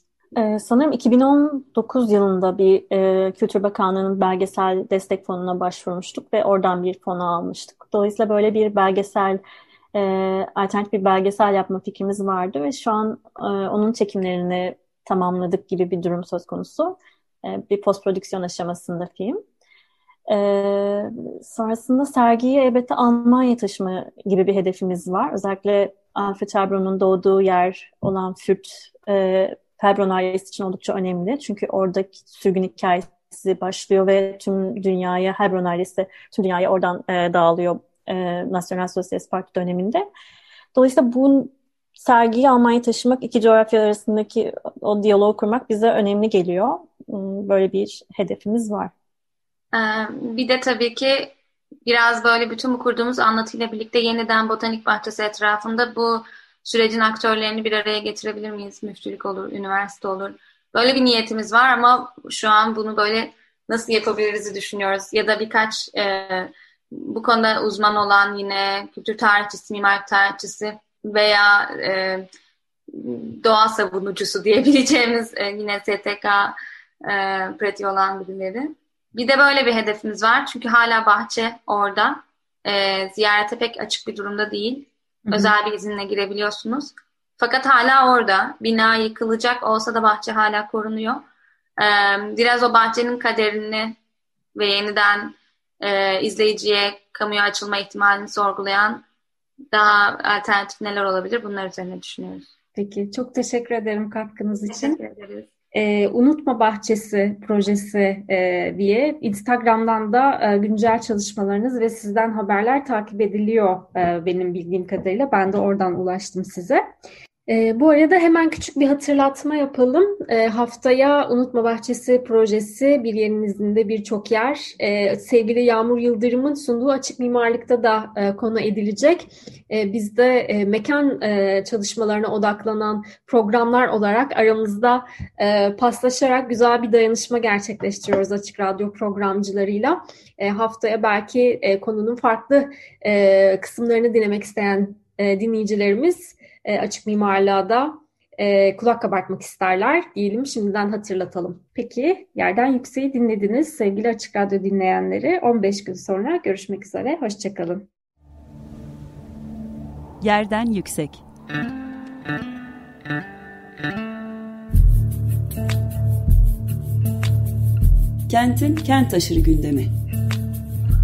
Ee, sanırım 2019 yılında bir e, Kültür Bakanlığı'nın belgesel destek fonuna başvurmuştuk ve oradan bir fonu almıştık. Dolayısıyla böyle bir belgesel, e, alternatif bir belgesel yapma fikrimiz vardı ve şu an e, onun çekimlerini tamamladık gibi bir durum söz konusu. E, bir post prodüksiyon aşamasında film. E, sonrasında sergiyi elbette Almanya taşıma gibi bir hedefimiz var. Özellikle Alfred Chabron'un doğduğu yer olan Fürt e, Heilbronn ailesi için oldukça önemli. Çünkü oradaki sürgün hikayesi başlıyor ve tüm dünyaya, Heilbronn ailesi tüm dünyaya oradan e, dağılıyor e, Nasyonel Sosyalist Parti döneminde. Dolayısıyla bu sergiyi Almanya taşımak, iki coğrafya arasındaki o diyaloğu kurmak bize önemli geliyor. Hmm, böyle bir hedefimiz var. Ee, bir de tabii ki biraz böyle bütün bu kurduğumuz anlatıyla birlikte yeniden botanik bahçesi etrafında bu sürecin aktörlerini bir araya getirebilir miyiz? Müftülük olur, üniversite olur. Böyle bir niyetimiz var ama şu an bunu böyle nasıl yapabiliriz düşünüyoruz. Ya da birkaç e, bu konuda uzman olan yine kültür tarihçisi, mimar tarihçisi veya e, doğa savunucusu diyebileceğimiz e, yine STK e, pratiği olan birileri. Bir de böyle bir hedefimiz var. Çünkü hala bahçe orada. E, ziyarete pek açık bir durumda değil. Hı-hı. Özel bir izinle girebiliyorsunuz. Fakat hala orada. Bina yıkılacak olsa da bahçe hala korunuyor. E, biraz o bahçenin kaderini ve yeniden e, izleyiciye, kamuya açılma ihtimalini sorgulayan daha alternatif neler olabilir bunlar üzerine düşünüyoruz. Peki çok teşekkür ederim katkınız için. Teşekkür ederiz. E, Unutma Bahçesi projesi e, diye Instagram'dan da e, güncel çalışmalarınız ve sizden haberler takip ediliyor e, benim bildiğim kadarıyla. Ben de oradan ulaştım size. E, bu arada hemen küçük bir hatırlatma yapalım. E, haftaya Unutma Bahçesi projesi bir yerin izinde birçok yer. E, sevgili Yağmur Yıldırım'ın sunduğu açık mimarlıkta da e, konu edilecek. E, biz de e, mekan e, çalışmalarına odaklanan programlar olarak aramızda e, paslaşarak güzel bir dayanışma gerçekleştiriyoruz Açık Radyo programcılarıyla. E, haftaya belki e, konunun farklı e, kısımlarını dinlemek isteyen e, dinleyicilerimiz e, açık mimarlığa da e, kulak kabartmak isterler diyelim şimdiden hatırlatalım. Peki yerden yükseği dinlediniz sevgili Açık Radyo dinleyenleri 15 gün sonra görüşmek üzere hoşçakalın. Yerden yüksek. Kentin kent aşırı gündemi.